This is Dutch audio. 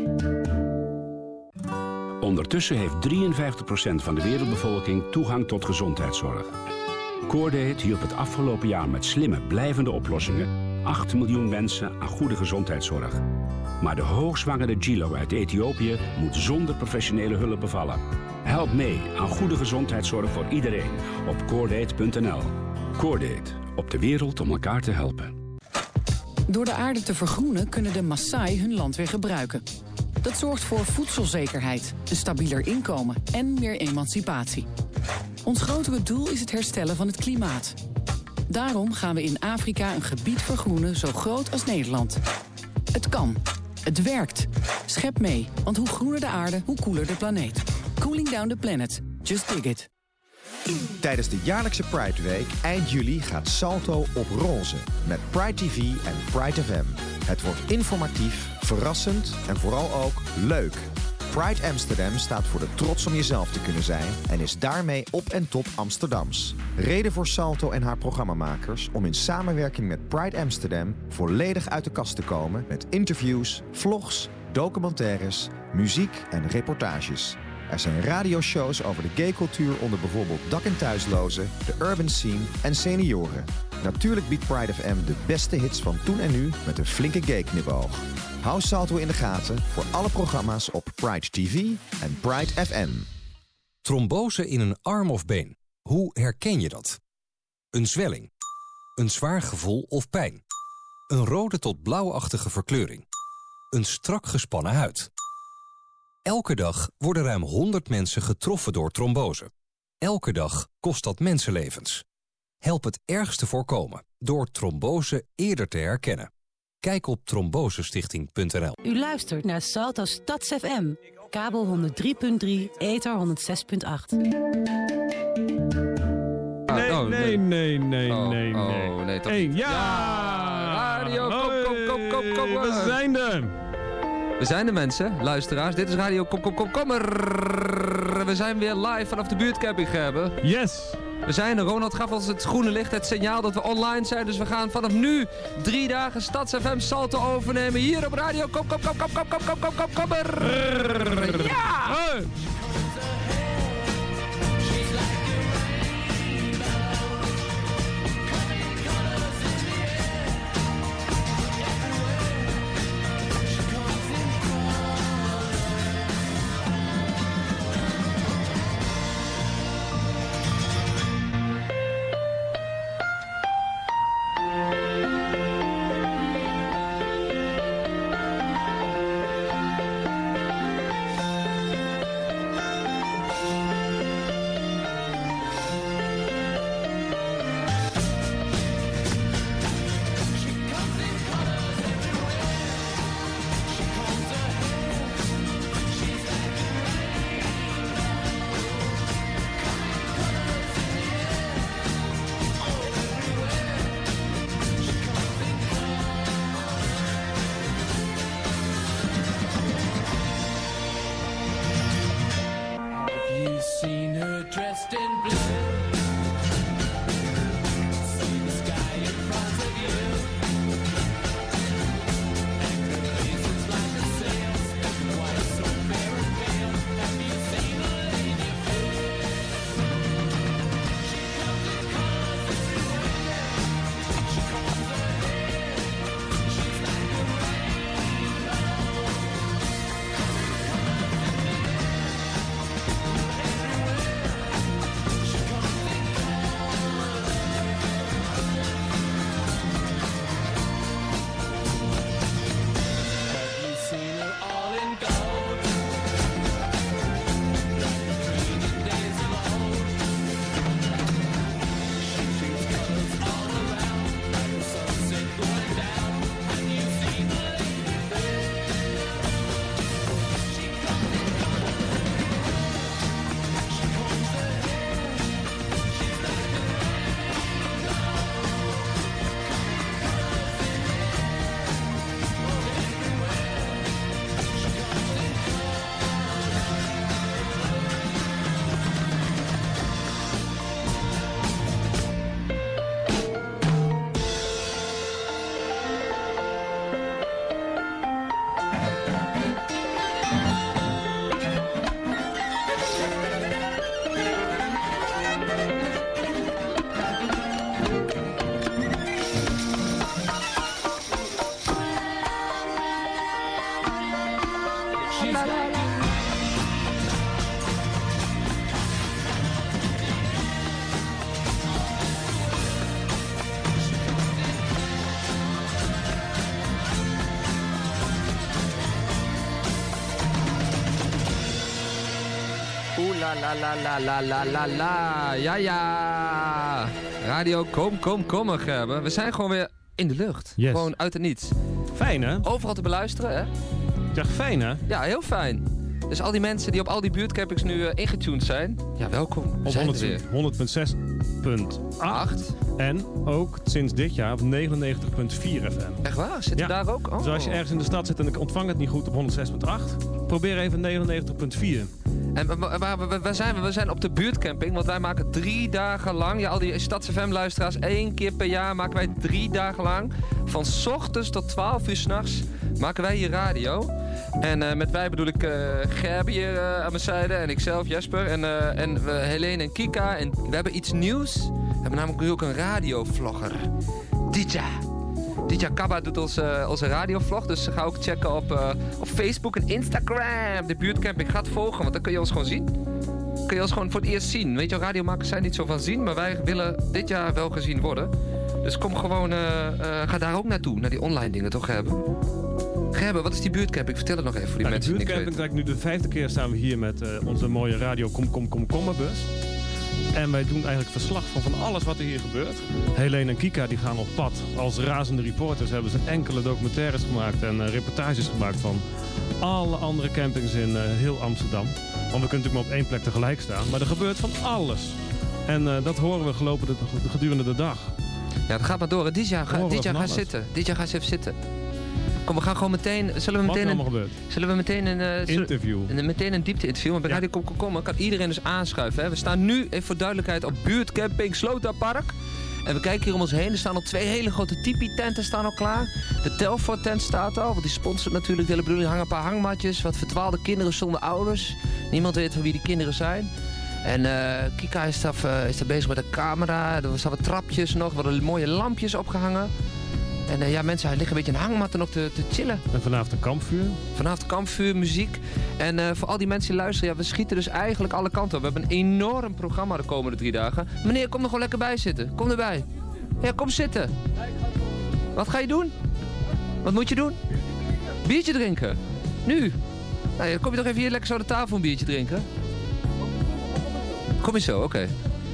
Ondertussen heeft 53% van de wereldbevolking toegang tot gezondheidszorg. Coordate hielp het afgelopen jaar met slimme, blijvende oplossingen 8 miljoen mensen aan goede gezondheidszorg. Maar de hoogzwangere Gilo uit Ethiopië moet zonder professionele hulp bevallen. Help mee aan goede gezondheidszorg voor iedereen op coordate.nl. Coordate, op de wereld om elkaar te helpen. Door de aarde te vergroenen kunnen de Maasai hun land weer gebruiken. Dat zorgt voor voedselzekerheid, een stabieler inkomen en meer emancipatie. Ons grotere doel is het herstellen van het klimaat. Daarom gaan we in Afrika een gebied vergroenen zo groot als Nederland. Het kan. Het werkt. Schep mee, want hoe groener de aarde, hoe koeler de planeet. Cooling down the planet. Just dig it. Tijdens de jaarlijkse Pride Week eind juli gaat Salto op roze met Pride TV en Pride FM. Het wordt informatief, verrassend en vooral ook leuk. Pride Amsterdam staat voor de trots om jezelf te kunnen zijn en is daarmee op en top Amsterdams. Reden voor Salto en haar programmamakers om in samenwerking met Pride Amsterdam volledig uit de kast te komen met interviews, vlogs, documentaires, muziek en reportages. Er zijn radioshows over de gaycultuur onder bijvoorbeeld dak- en thuislozen, de urban scene en senioren. Natuurlijk biedt Pride FM de beste hits van toen en nu met een flinke gay-knipoog. Hou Salto in de gaten voor alle programma's op Pride TV en Pride FM. Trombose in een arm of been. Hoe herken je dat? Een zwelling. Een zwaar gevoel of pijn. Een rode tot blauwachtige verkleuring. Een strak gespannen huid. Elke dag worden ruim 100 mensen getroffen door trombose. Elke dag kost dat mensenlevens. Help het ergste voorkomen door trombose eerder te herkennen. Kijk op trombosestichting.nl. U luistert naar Salto Stads FM. Kabel 103.3, ether 106.8. Nee, oh, nee, nee, nee, Oh, nee, nee. oh, nee, toch Eén, niet. ja! Ja, radio, kom, kom, kom, kom. We zijn er! We zijn de mensen, luisteraars. Dit is Radio Kom Kom Kom Kommer. We zijn weer live vanaf de buurtcamping hebben. Yes! We zijn er. Ronald gaf ons het groene licht, het signaal dat we online zijn. Dus we gaan vanaf nu drie dagen Stads FM Salto overnemen. Hier op Radio Kom Kom Kom Kom Kom Kom Kom Kom Kom Kommer. Ja! Hey! La la la la la la la. Ja, ja. Radio, kom, kom, kom, Gerben. We zijn gewoon weer in de lucht. Yes. Gewoon uit het niets. Fijn hè? Overal te beluisteren, hè? Dacht fijn hè? Ja, heel fijn. Dus al die mensen die op al die buurtcampings nu uh, ingetuned zijn, ja, welkom. We op zijn 100, 100.6.8 8. en ook sinds dit jaar op 99.4 FM. Echt waar? Zitten Ja. daar ook? Oh. Dus als je ergens in de stad zit en ik ontvang het niet goed op 106.8, probeer even 99.4. En wa- waar, waar, zijn we? We zijn op de buurtcamping, want wij maken drie dagen lang, ja, al die Stads FM-luisteraars, één keer per jaar maken wij drie dagen lang, van ochtends tot 12 uur s'nachts, maken wij hier radio. En eh, met wij bedoel ik Gerbe hier eh, aan mijn zijde en ikzelf, Jesper, en, en Helene en Kika. En we hebben iets nieuws. We hebben namelijk nu ook een radiovlogger, Dija. Dija Kabba doet onze, onze radiovlog, dus ga ook checken op, eh, op Facebook en Instagram. De buurtcamping gaat volgen, want dan kun je ons gewoon zien. Kun je ons gewoon voor het eerst zien. Weet je, radiomakers zijn niet zo van zien, maar wij willen dit jaar wel gezien worden. Dus kom gewoon, eh, eh, ga daar ook naartoe, naar die online dingen toch hebben. Gerben, wat is die buurtcamping? Vertel het nog even voor die Nou, de mensen die niks buurtcamping, weten. kijk, nu de vijfde keer staan we hier met onze mooie radio Kom Kom Kom Kommerbus. En wij doen eigenlijk verslag van, van alles wat er hier gebeurt. Helene en Kika die gaan op pad. Als razende reporters hebben ze enkele documentaires gemaakt en eh, reportages gemaakt van alle andere campings in eh, heel Amsterdam. Want we kunnen natuurlijk maar op één plek tegelijk staan. Maar er gebeurt van alles. En eh, dat horen we gelopen de, de- gedurende de dag. Ja, het gaat maar door. Dit jaar, ga, dit jaar van ga alles. zitten. Dit jaar ga eens even zitten. Kom, we gaan gewoon meteen... Zullen we Wat meteen een, zullen we meteen een, zullen- Interview. een- meteen een diepte-interview? Want bij Ja. Radio kan iedereen dus aanschuiven. Hè? We staan nu, even voor duidelijkheid, op buurtcamping Sloterpark. En we kijken hier om ons heen. Er staan al twee hele grote tipi-tenten staan al klaar. De Telfort-tent staat al, want die sponsort natuurlijk de hele bedoeling. Hangen een paar hangmatjes, wat verdwaalde kinderen zonder ouders. Niemand weet van wie die kinderen zijn. En eh, Kika is daar, eh, is daar bezig met de camera. Er staan wat trapjes nog, wat mooie lampjes opgehangen. En eh, ja, mensen liggen een beetje in hangmatten nog te, te chillen. En vanavond een kampvuur. Vanavond kampvuur, muziek. En eh, voor al die mensen die luisteren, ja, we schieten dus eigenlijk alle kanten op. We hebben een enorm programma de komende drie dagen. Meneer, kom er gewoon lekker bij zitten. Kom erbij. Ja, kom zitten. Wat ga je doen? Wat moet je doen? Biertje drinken. Nu. Nou, kom je toch even hier lekker zo aan de tafel een biertje drinken? Kom je zo, oké.